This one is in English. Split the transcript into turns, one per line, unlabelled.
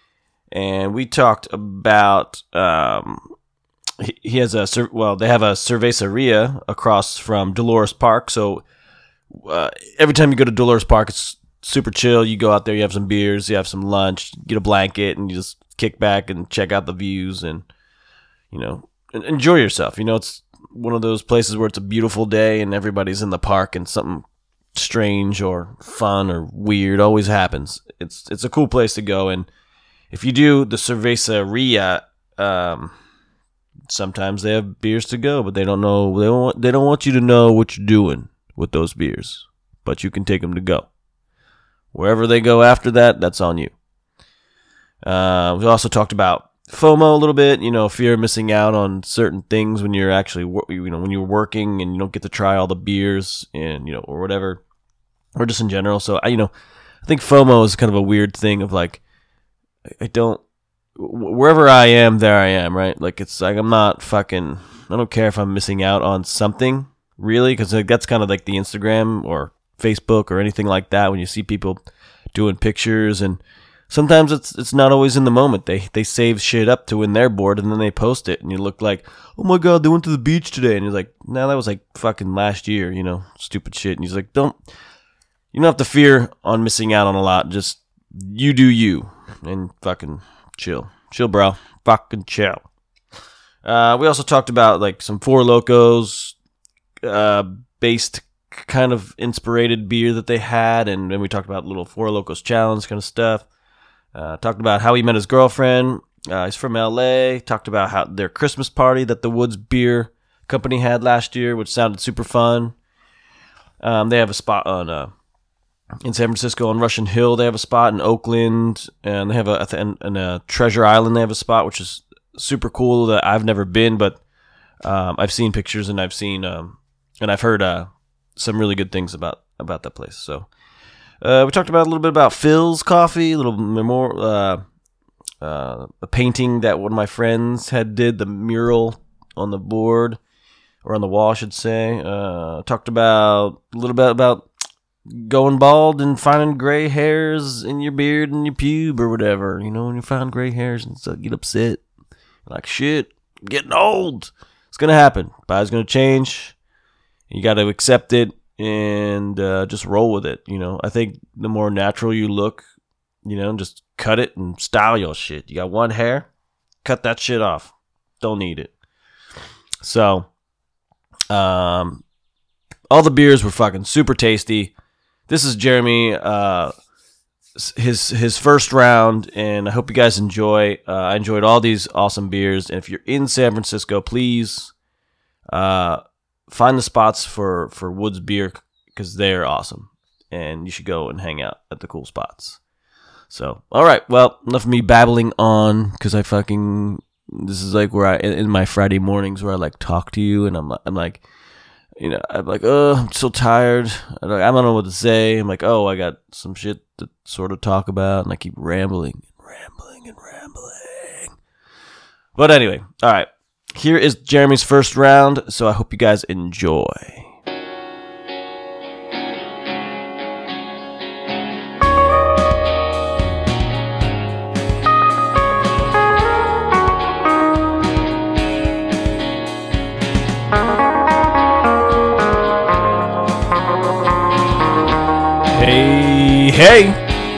And we talked about um, he, he has a cer- well, they have a cerveceria across from Dolores Park. So uh, every time you go to Dolores Park, it's super chill. You go out there, you have some beers, you have some lunch, get a blanket, and you just kick back and check out the views and you know en- enjoy yourself. You know, it's one of those places where it's a beautiful day and everybody's in the park and something strange or fun or weird always happens. It's it's a cool place to go and if you do the cerveceria, um, sometimes they have beers to go, but they don't know they don't want, they don't want you to know what you're doing with those beers. But you can take them to go wherever they go after that. That's on you. Uh, we also talked about FOMO a little bit. You know, fear of missing out on certain things when you're actually, wor- you know, when you're working and you don't get to try all the beers and you know, or whatever, or just in general. So I, you know, I think FOMO is kind of a weird thing of like, I- I don't. wh- Wherever I am, there I am, right? Like it's like I'm not fucking. I don't care if I'm missing out on something, really, because like, that's kind of like the Instagram or Facebook or anything like that. When you see people doing pictures and sometimes it's it's not always in the moment. They they save shit up to when they're bored and then they post it and you look like, oh my god, they went to the beach today and you're like, no, that was like fucking last year, you know, stupid shit. And he's like, don't you don't have to fear on missing out on a lot. Just you do you and fucking chill, chill, bro, fucking chill. Uh, we also talked about like some four locos uh, based k- kind of inspired beer that they had, and then we talked about little four locos challenge kind of stuff. Uh, talked about how he met his girlfriend. Uh, he's from LA. Talked about how their Christmas party that the Woods Beer Company had last year, which sounded super fun. Um, they have a spot on uh, in San Francisco on Russian Hill. They have a spot in Oakland, and they have a and, and uh, Treasure Island. They have a spot which is super cool that I've never been, but um, I've seen pictures and I've seen um, and I've heard uh, some really good things about about that place. So uh, we talked about a little bit about Phil's coffee, a little memor uh, uh, a painting that one of my friends had did the mural on the board or on the wall, I should say. Uh, talked about a little bit about going bald and finding gray hairs in your beard and your pube or whatever. You know, when you find gray hairs and stuff, get upset. Like, shit, I'm getting old. It's going to happen. Body's going to change. You got to accept it and uh, just roll with it. You know, I think the more natural you look, you know, just cut it and style your shit. You got one hair, cut that shit off. Don't need it. So, um, all the beers were fucking super tasty. This is Jeremy. Uh, s- his his first round, and I hope you guys enjoy. Uh, I enjoyed all these awesome beers, and if you're in San Francisco, please uh, find the spots for for Woods Beer because they're awesome. and you should go and hang out at the cool spots. So, all right, well, enough of me babbling on because I fucking this is like where I in in my Friday mornings where I like talk to you and I'm li- I'm like, you know, I'm like, oh, I'm so tired. I don't, I don't know what to say. I'm like, oh, I got some shit to sort of talk about, and I keep rambling and rambling and rambling. But anyway, all right. Here is Jeremy's first round, so I hope you guys enjoy. Hey, hey!